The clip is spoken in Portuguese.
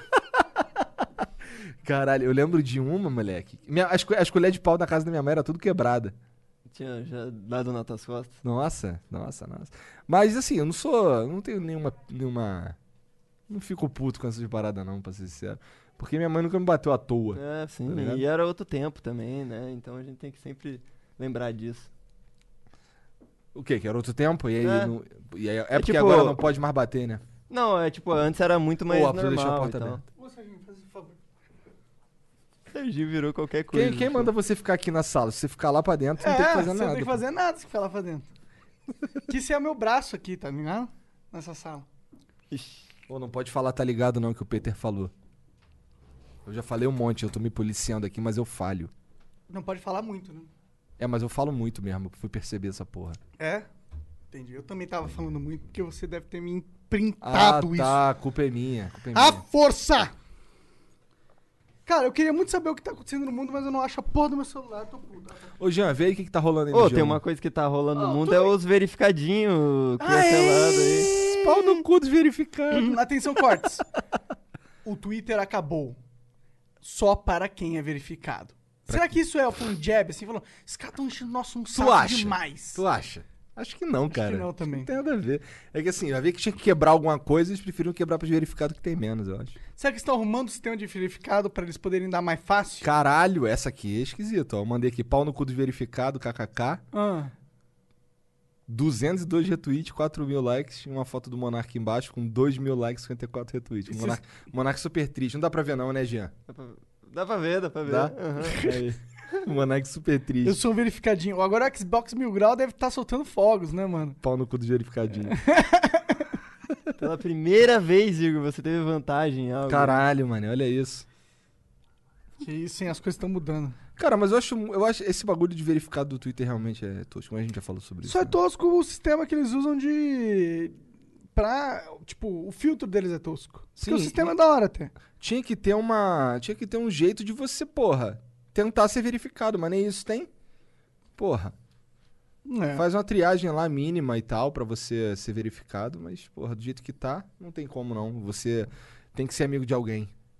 Caralho, eu lembro de uma, moleque. Minha- as, co- as colheres de pau da casa da minha mãe era tudo quebrada. Tinha já dado nas tuas costas. Nossa, nossa, nossa. Mas assim, eu não sou. eu Não tenho nenhuma. nenhuma... Não fico puto com essas paradas, não, pra ser sincero. Porque minha mãe nunca me bateu à toa. É, sim, tá ligado? e era outro tempo também, né? Então a gente tem que sempre lembrar disso. O quê? Que era outro tempo? E aí. É. não- e aí- é, porque tipo- agora não pode mais bater, né? Não, é tipo, antes era muito mais Ou a um pra normal deixar a porta e tal. aberta. Ô, Serginho, faz esse favor. Serginho virou qualquer coisa. Quem, quem assim. manda você ficar aqui na sala? Se você ficar lá pra dentro, você não tem que fazer É, você nada. não tem que fazer nada, você fica lá fazendo. Que isso é o meu braço aqui, tá ligado? Nessa sala. Ixi, Pô, não pode falar, tá ligado, não, que o Peter falou. Eu já falei um monte, eu tô me policiando aqui, mas eu falho. Não pode falar muito, né? É, mas eu falo muito mesmo, eu fui perceber essa porra. É? Entendi. Eu também tava falando muito, porque você deve ter me imprintado isso. Ah, Ah! tá, a culpa é minha, a culpa é A minha. força! Cara, eu queria muito saber o que tá acontecendo no mundo, mas eu não acho a porra do meu celular, eu tô puto. Ô, Jean, vê aí o que, que tá rolando aí Ô, no tem jogo. uma coisa que tá rolando no mundo, é os verificadinhos cancelado aí. Esse Pau no cu dos verificando. Atenção, cortes. O Twitter acabou. Só para quem é verificado. Será que isso é foi um jab, assim, falou? Esses caras tão enchendo nosso um saco acha? demais. Tu acha? Acho que não, cara. não também. Não tem nada a ver. É que assim, vai ver que tinha que quebrar alguma coisa, eles preferiram quebrar pros verificados que tem menos, eu acho. Será que eles estão arrumando o sistema de verificado para eles poderem dar mais fácil? Caralho, essa aqui é esquisita, ó. Eu mandei aqui pau no cu dos verificado, kkk. Ah, 202 retweets, 4 mil likes. e Uma foto do Monark embaixo com 2 mil likes, 54 retweets. O Esses- Monark, Monark super triste. Não dá pra ver não, né, Jean? Dá pra- Dá pra ver, dá pra ver. Dá? Aham. O Monark super triste. eu sou um verificadinho. Agora o Xbox Mil Grau deve estar soltando fogos, né, mano? Pau no cu dos verificadinho. Pela primeira vez, Igor, você teve vantagem. em Algo. Caralho, mano, olha isso. Que isso, hein? As coisas estão mudando. Cara, mas eu acho, eu acho esse bagulho de verificado do Twitter realmente é tosco. Mas a gente já falou sobre isso. Só é né? tosco o sistema que eles usam de. pra. Tipo, o filtro deles é tosco. Sim, Porque o sistema é da hora até. Tinha que ter uma. Tinha que ter um jeito de você, porra, tentar ser verificado, mas nem isso tem. Porra. É. Faz uma triagem lá mínima e tal pra você ser verificado, mas, porra, do jeito que tá, não tem como não. Você tem que ser amigo de alguém.